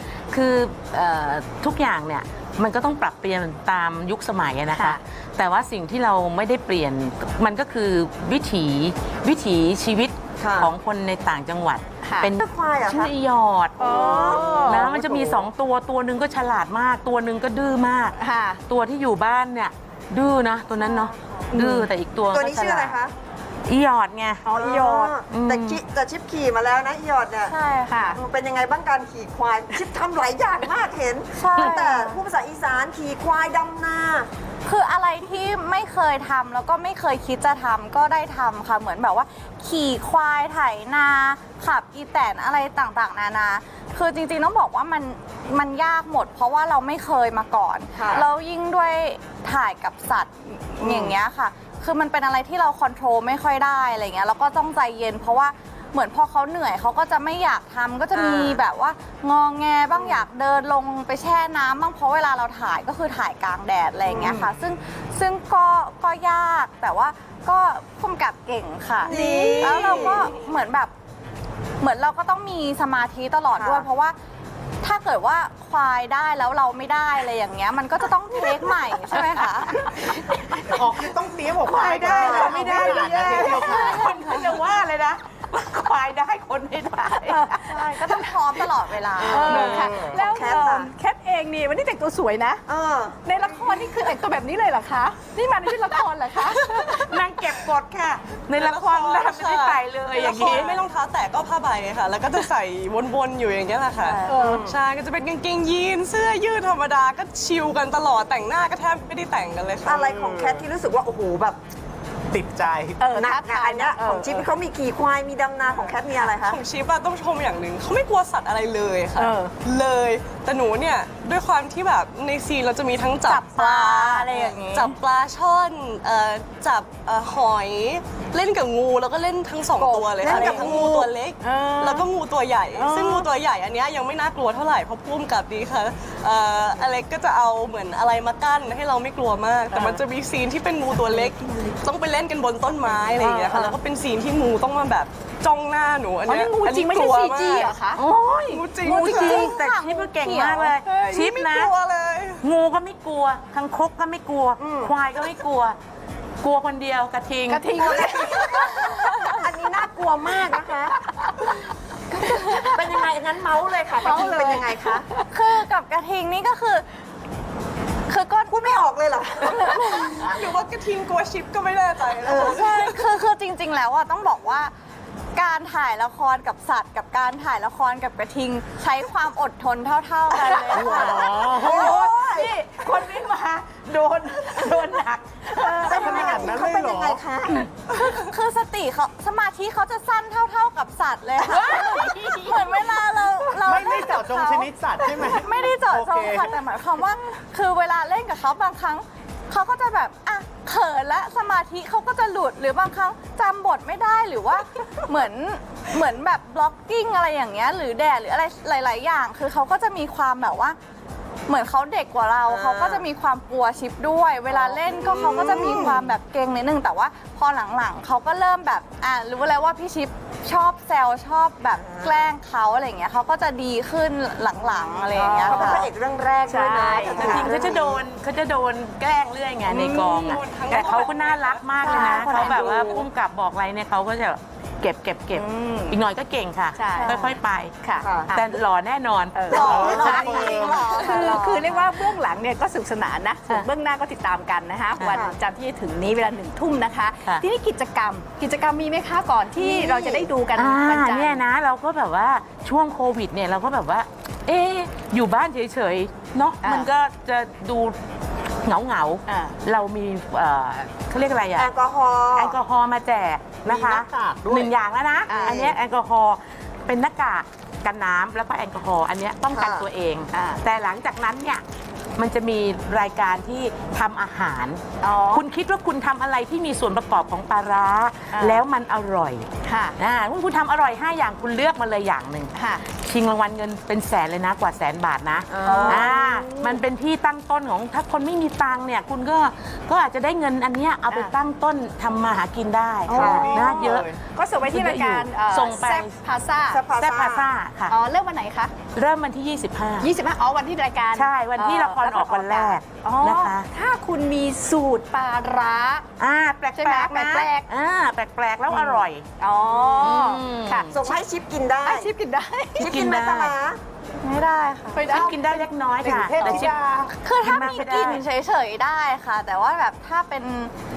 คือเออทุกอย่างเนี่ยมันก็ต้องปรับเปลี่ยนตามยุคสมัยอะนะคะค่ะแต่ว่าสิ่งที่เราไม่ได้เปลี่ยนมันก็คือวิถีวิถีชีวิตค่ะของคนในต่างจังหวัด ค่ะเป็นชื่อควายเหรอชื่อคะอีหยอดนะมันจะมีสองตัวตัวหนึ่งก็ฉลาดมาก ตัวหนึ่งก็ดื้อมาก ค่ะ ตัวที่อยู่บ้านเนี่ยดื้อนะตัวนั้นเนาะดื้อแต่อีกตัวตัวนี้ก็ฉชื่อลาดอะไรคะอีหยอดไง อ๋ออีหยอดอ๋อแต่ชิแต่ชิปขี่มาแล้วนะอีหยอดเนี่ยใช่ค่ะ เป็นยังไงบ้างการขี่ควาย ชิปทำหลายอย่างมากเห็นใช่ ตั้งแต่ผู้ภาษาอีสานขี่ควายดำนา คืออะไรที่ไม่เคยทำแล้วก็ไม่เคยคิดจะทำก็ได้ทำค่ะเหมือนแบบว่า ขี่ควายไถนา ขับอีแตนอะไรต่างๆ นานา คือจริงๆต้องบอกว่ามันมันยากหมด เพราะว่าเราไม่เคยมาก่อนค่ะ แล้วยิ่งด้วยถ่ายกับสัตว์อย่างเงี้ยค่ะ คือมันเป็นอะไรที่เราควบคุมไม่ค่อยได้อะไรเงี้ยแล้วก็ต้องใจเย็นเพราะว่า เหมือนพอเขาเหนื่อยเขาก็จะไม่อยากทำก็จะมีแบบว่างองแงบ้างอยากเดินลงไปแช่น้ำบ้างเพราะเวลาเราถ่ายก็คือถ่ายกลางแดดอะไรอย่างเงี้ยค่ะ ซึ่งซึ่งก็ก็ยากแต่ว่าก็พุ่มกับเก่งค่ะ นี่ แล้วเราก็เหมือนแบบ เหมือนเราก็ต้องมีสมาธิตลอดด้วย ค่ะ เพราะว่าถ้าเกิดว่าควายได้แล้วเราไม่ได้อะไรอย่างเงี้ย มันก็จะต้องเทคใหม่ใช่ไหมคะ ออกคือต้องเตรียมออกควายได้เราไม่ได้เลยแย่คนเขาจะว่าเลยนะควายได้คนไม่ได้ ใช่ก็ต้องพร้อมตลอดเวลาเออค่ะแล้วแคทล่ะ เอ่อแคทเองนี่วันนี้แต่งตัวสวยนะ เออ ในละครนี่คือแต่งตัวแบบนี้เลยเหรอคะ นี่มาในที่ละครเหรอคะ นางเก็บกดค่ะ ในละครนางไม่ได้ใส่เลยอย่างนี้ นี้ไม่รองเท้าแตะก็ผ้าใบค่ะ แล้วก็จะใส่วนๆอยู่อย่างเงี้ยแหละค่ะเออ ใช่ก็จะเป็นกางเกงยีนเสื้อยืดธรรมดาก็ชิลกันตลอดแต่งหน้าก็แทบไม่ได้แต่งกันเลยค่ะ อะไรของแคทที่รู้สึกว่า โอ้โหแบบ ติดใจ เออหนักท้าอะทายอันเนี้ยเออของชิปเขามีขี่ควายมีดำนาของแคทมีอะไรคะ ของชิปอะต้องชมอย่างหนึ่งเขาไม่กลัวสัตว์อะไรเลยค่ะเออ เลยแต่หนูเนี่ยด้วยความที่แบบในซีนเราจะมีทั้งจัจับบปปลาลาอะไรอย่างงี้ จับปลาช่อนเอ่อจับเอ่อหอย เล่นกับงูแล้วก็เล่นทั้งสองตัวเลยค่ะเล่นกับทั้งงูงูตัวเล็กเออแล้วก็งูตัวใหญ่เออซึ่งงูตัวใหญ่อันเนี้ยยังไม่น่ากลัวเท่าไหร่เพราะพุ่มกับดีค่ะเอ่ออเล็กก็จะเอาเหมือนอะไรมากั้นให้เราไม่กลัวมาก แต่มันจะมีซีนที่เป็นงูตัวเล็ก ต้องไปเล่นกันบนต้นไม้อะไรอย่างเงี้ยค่ะแล้วก็เป็นซีนที่งูต้องมาแบบจ้องหน้าหนูอันอ๋อเนี้ยนี่งูจริงไม่ใช่กลัวซีจีากเหรอคะ โอ้ยงูจริงงูจริงค่ะแต่ชิปก็เก่งมากเลย เฮ้ยชิปไม่นะ กลัวเลย งูก็ไม่กลัวคังคกก็ไม่กลัว ควายก็ไม่กลัว กลัวคนเดียวกระทิง กระทิงอันนี้น่ากลัวมากนะคะ เป็นยังไงงั้นเมาส์เลยค่ะกระทิงเป็นยังไงคะ คือกับกระทิงนี่ก็คือ คือก็พูดไม่ออกเลยเหรอ หรือว่ากระทิงกลัวชิปก็ไม่แน่ใจนะใช่คือคือจริง ๆ แล้วอะต้องบอกว่าการถ่ายละครกับสัตว์ กับการถ่ายละครกับกระทิง ใช้ความอดทนเท่า ๆ กันเลยค่ะโอ้ยนี่คนไม่มา โดน โดนหนักเป็ นยังไงขนาดนั้นเขาเลยเป็นเหรอยังไงคะคือคือสติเขาสมาธิเขาจะสั้นเท่า ๆกับสัตว์เลยค่ะเหมือนเวลาเราเราไม่ไม่ล่นกับเจาะจงขชนิดสัตว์ใช่ไหมไม่ได้เจาะจงโอเคค่ะแต่หมายความว่า คือเวลาเล่นกับเขาบางครั้งเขาก็จะแบบอะเขินและสมาธิเขาก็จะหลุดหรือบางครั้งจำบทไม่ได้หรือว่า เหมือนเหมือนแบบบล็อกกิ้งอะไรอย่างเงี้ยหรือแดดหรืออะไรหลาย ๆ อย่าง คือเขาก็จะมีความแบบว่า เหมือนเขาเด็กกว่าเราอ่าเขาก็จะมีความกลัวชิปด้วย เวลาเล่นก็เขาก็จะมีความแบบเกรงนิดนึงแต่ว่าพอหลังๆเขาก็เริ่มแบบอะรู้แล้วว่าพี่ชิปชอบแซวชอบแบบแกล้งเขาอะไรอย่างเงี้ยเขาก็จะดีขึ้นหลังๆอะไรอย่างเงี้ยเขาเป็นค่ะพระเอกเรื่องแรกด้วยนะจริงๆเขาจะโดนเขาจะโดนแกล้งเรื่อยไงในกองอะแต่เขาก็น่ารักมากเลยนะใช่เขาแบบว่าพุ่มกับบอกอะไรเนี่ยเขาก็จะ เก็บเก็บเก็บอืมอีกหน่อยก็เก่งค่ะ ใช่ ค่อยๆไป ค่ะค่ะ แต่หล่อแน่นอนเออหล่อหล่อใช่จริงๆหล่อคือหล่อ คือเรียกว่าเบื้องหลังเนี่ยก็สนุกสนานนะส่วนเบื้องหน้าก็ติดตามกันนะคะค่ะวันจันทร์ที่จะถึงนี้เวลาหนึ่งทุ่มนะคะ ค่ะ ทีนี้กิจกรรม กิจกรรมมีไหมคะก่อนที่เราจะได้ดูกันอ่าวันจันทร์เนี่ยนะเราก็แบบว่าช่วงโควิดเนี่ยเราก็แบบว่า เอ๊ะอยู่บ้านเฉยๆเนาะอ่ามั มันก็จะดูเหงาเหงาๆอ่า เรามีเอ่อเขาเรียกอะไรแออะลกอฮอล์ แอลกอฮอล์มาแจก นะคะมีหน้ากากด้วยหนึ่งอย่างแล้วนะ อ่าอันเนี้ยแอลกอฮอล์เป็นหน้ากากกันน้ำแล้วก็แอลกอฮอล์อันเนี้ยป้องกันค่ะตัวเอง อ่า แต่หลังจากนั้นเนี่ยมันจะมีรายการที่ทำอาหาร อ๋อ คุณคิดว่าคุณทำอะไรที่มีส่วนประกอบของปลาร้า อ่า แล้วมันอร่อย ค่ะนะคุณคุณทำอร่อย 5 อย่างคุณเลือกมาเลยอย่างหนึ่งค่ะ ชิงรางวัลเงินเป็นแสนเลยนะกว่าแสนบาทนะอ๋ออ่ามันเป็นที่ตั้งต้นของถ้าคนไม่มีตังค์เนี่ยคุณก็ก็อาจจะได้เงินอันเนี้ยเอาไปตั้งต้นทำมาหากินได้ค่ะนะเยอะ ก็ส่งไปที่รายการเอ่อส่งไป แซ่บพาซ่าแซ่บแซ่บพาซ่าค่ะ อ๋อเริ่มวันไหนคะ เริ่มวันที่ 25 25 อ๋อ วันที่รายการใช่วันที่ละครออกวันแรกอ๋อนะคะ ถ้าคุณมีสูตรปลาร้า อ่าแปลกใช่ไหมๆนะแปลกอ่าแปลกๆแล้วอร่อย อ๋ออมค่ะส่งมาให้ชิปกินได้ ไอชิปกินได้ ชิปกินไหมปลาร้าไม่ได้ค่ะ ไม่ได้ ชิปกินได้เล็กน้อยค่ะเทพแต่ธิชิปดา คือถ้ากินมากมีไม่ได้กลิ่นเฉยๆได้ค่ะ แต่ว่าแบบถ้าเป็น